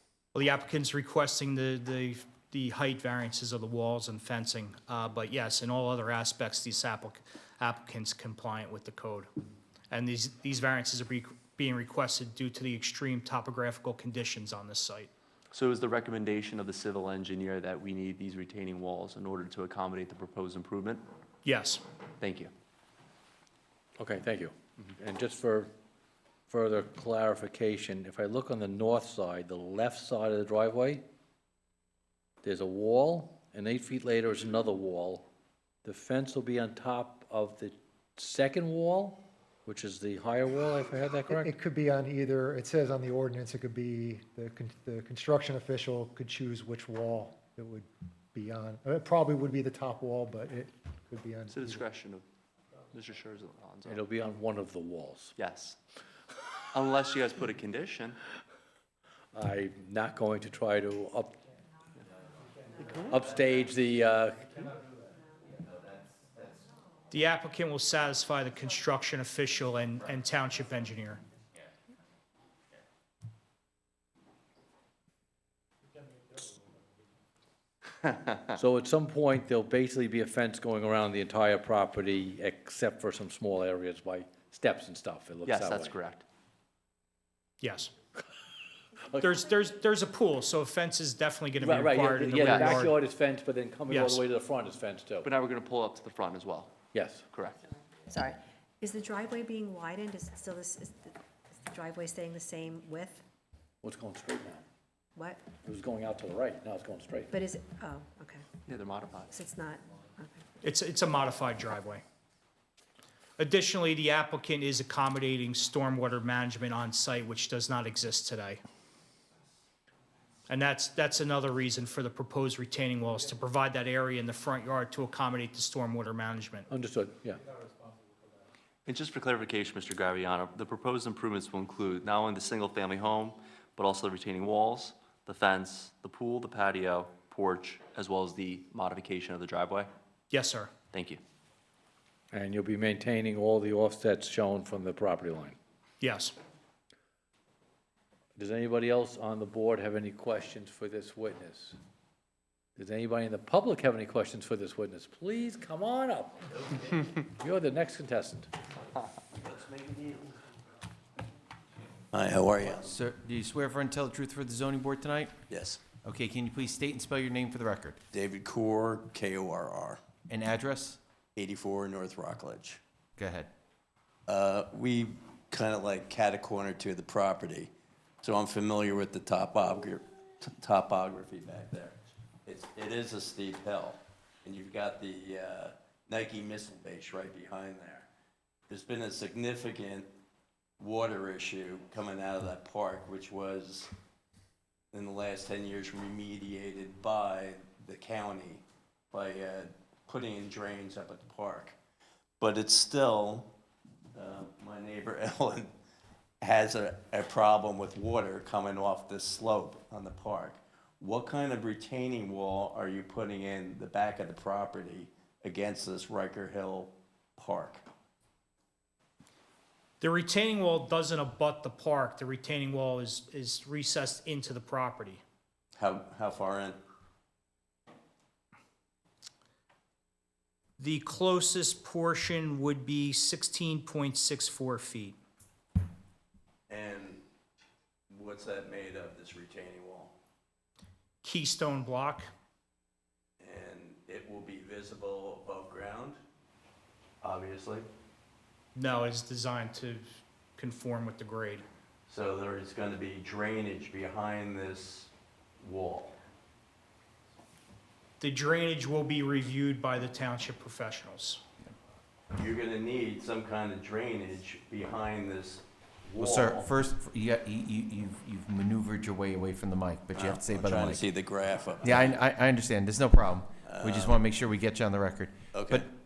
Well, the applicant's requesting the, the, the height variances of the walls and fencing, uh, but yes, in all other aspects, these applic- applicants compliant with the code. And these, these variances are be- being requested due to the extreme topographical conditions on this site. So is the recommendation of the civil engineer that we need these retaining walls in order to accommodate the proposed improvement? Yes, Thank you. Okay, thank you. Mm-hmm. And just for further clarification, if I look on the north side, the left side of the driveway, there's a wall, and eight feet later is another wall. The fence will be on top of the second wall, which is the higher wall, if I have that It- correct? It could be on either, it says on the ordinance, it could be, the, con- the construction official could choose which wall it would be on. Uh, It probably would be the top wall, but it could be on. It's the either. discretion of Mr. Sherzl. It'll be on one of the walls. Yes. Unless you guys put a condition. I'm not going to try to up, upstage the, uh, the applicant will satisfy the construction official and, and township engineer. So at some point, there'll basically be a fence going around the entire property, except for some small areas by steps and stuff, it looks that way. Yes, that's correct. Yes. There's, there's, there's a pool, so a fence is definitely gonna Right, be right, required yeah, in the yeah, the rear yard. backyard is fenced, but then coming all Yes. the way to the front is fenced too. But now we're going to pull up to the front as well. Yes, Correct. Sorry. Is the driveway being widened? Is it still this, is the is the driveway staying the same width? well, it's going straight now. What? It was going out to the right, now it's going straight. But is it, oh, okay. Yeah, they're modified. So it's not, okay. It's, it's a modified driveway. Additionally, the applicant is accommodating stormwater management on site, which does not exist today. And that's, that's another reason for the proposed retaining walls, to provide that area in the front yard to accommodate the stormwater management. Understood, yeah. And just for clarification, Mr. Graviano, the proposed improvements will include not only the single-family home, but also the retaining walls, the fence, the pool, the patio, porch, as well as the modification of the driveway? Yes, sir. Thank you. And you'll be maintaining all the offsets shown from the property line. Yes. Does anybody else on the board have any questions for this witness? Does anybody in the public have any questions for this witness? Please come on up. You're the next contestant. Hi, how are you? Sir, do you swear affirm to tell the truth for the zoning board tonight? Yes. Okay, can you please state and spell your name for the record? David Corr, K-O-R-R, And address? 84 North Rockledge. Go ahead. Uh, We kind of like cat a corner to the property, so I'm familiar with the topogra- t- topography back there. It's, it is a steep hill, and you've got the uh, Nike missile base right behind there. There's been a significant water issue coming out of that park, which was in the last 10 years remediated by the county by uh, putting in drains up at the park. But it's still, uh, my neighbor Ellen has a, a problem with water coming off this slope on the park. What kind of retaining wall are you putting in the back of the property against this Riker Hill Park? The retaining wall doesn't abut the park. The retaining wall is, is recessed into the property. How, how far in? The closest portion would be 16.64 feet. And what's that made of, this retaining wall? Keystone block. And it will be visible above ground, obviously. No, it's designed to conform with the grade. So there is going to be drainage behind this wall. The drainage will be reviewed by the township professionals. You're gonna need some kind of drainage behind this wall. Well, sir, first, you, got- you, you- you've, you've maneuvered your way away from the mic, but you have to say I'm by the Trying to mic. see the graph up. Yeah, I, I, I understand. There's no problem. We just want to make sure we get you on the record. Um, Okay.